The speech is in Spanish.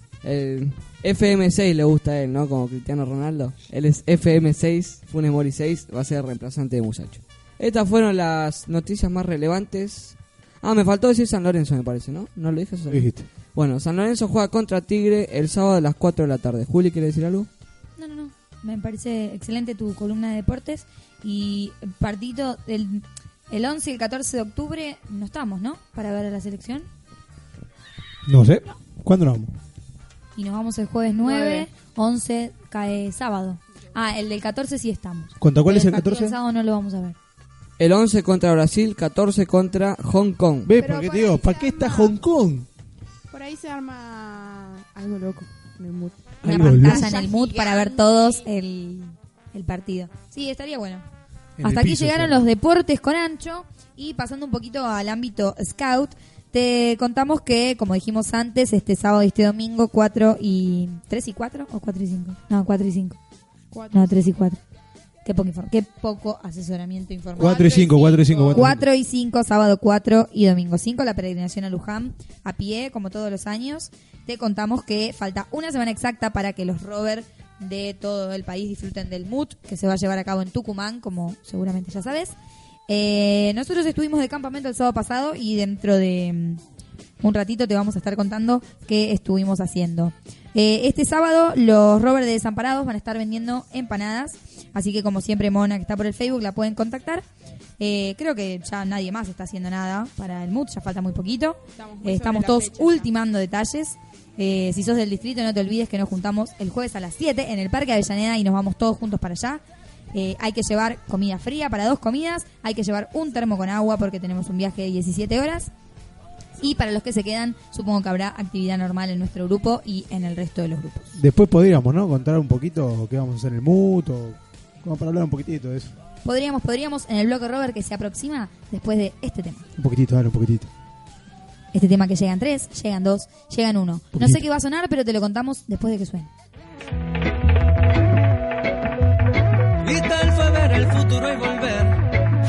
El FM6 le gusta a él, ¿no? Como Cristiano Ronaldo. Él es FM6, Funes Mori 6, va a ser reemplazante de muchacho. Estas fueron las noticias más relevantes. Ah, me faltó decir San Lorenzo, me parece, ¿no? ¿No lo dije? San- Dijiste. Bueno, San Lorenzo juega contra Tigre el sábado a las 4 de la tarde. Juli, ¿quiere decir algo? No, no, no. Me parece excelente tu columna de deportes. Y partido del el 11 y el 14 de octubre no estamos, ¿no? Para ver a la selección. No sé. ¿Cuándo nos vamos? Y nos vamos el jueves 9, Nueve. 11 cae sábado. Ah, el del 14 sí estamos. ¿Contra cuál es el partido 14? del sábado no lo vamos a ver. El 11 contra Brasil, 14 contra Hong Kong. ¿Ves? Porque por te digo, ¿para qué está Hong Kong? Por ahí se arma algo loco. en el mood. Una Algo pantalla en el mood para ver todos el, el partido. Sí, estaría bueno. En Hasta el aquí piso, llegaron los deportes con Ancho y pasando un poquito al ámbito scout, te contamos que, como dijimos antes, este sábado y este domingo 4 y 3 y 4 o 4 y 5. No, 4 y 5. Cuatro. No, 3 y 4. Qué poco, inform- qué poco asesoramiento informativo. 4 y 5, 4 y 5. 4 y 5, sábado 4 y domingo 5, la peregrinación a Luján a pie, como todos los años. Te contamos que falta una semana exacta para que los rovers de todo el país disfruten del MUT, que se va a llevar a cabo en Tucumán, como seguramente ya sabes. Eh, nosotros estuvimos de campamento el sábado pasado y dentro de mm, un ratito te vamos a estar contando qué estuvimos haciendo. Eh, este sábado los rovers de Desamparados van a estar vendiendo empanadas, así que como siempre Mona que está por el Facebook la pueden contactar. Eh, creo que ya nadie más está haciendo nada para el MUT, ya falta muy poquito. Estamos muy Eh, estamos todos fecha ya. ultimando detalles. Eh, si sos del distrito, no te olvides que nos juntamos el jueves a las 7 en el Parque Avellaneda y nos vamos todos juntos para allá. Eh, hay que llevar comida fría para dos comidas, hay que llevar un termo con agua porque tenemos un viaje de 17 horas. Y para los que se quedan, supongo que habrá actividad normal en nuestro grupo y en el resto de los grupos. Después podríamos, ¿no? Contar un poquito qué vamos a hacer en el MUT o como para hablar un poquitito de eso. Podríamos, podríamos en el bloque Robert que se aproxima después de este tema. Un poquitito, dale, un poquitito. Este tema que llegan tres, llegan dos, llegan uno. No sé qué va a sonar, pero te lo contamos después de que suene. El futuro y volver.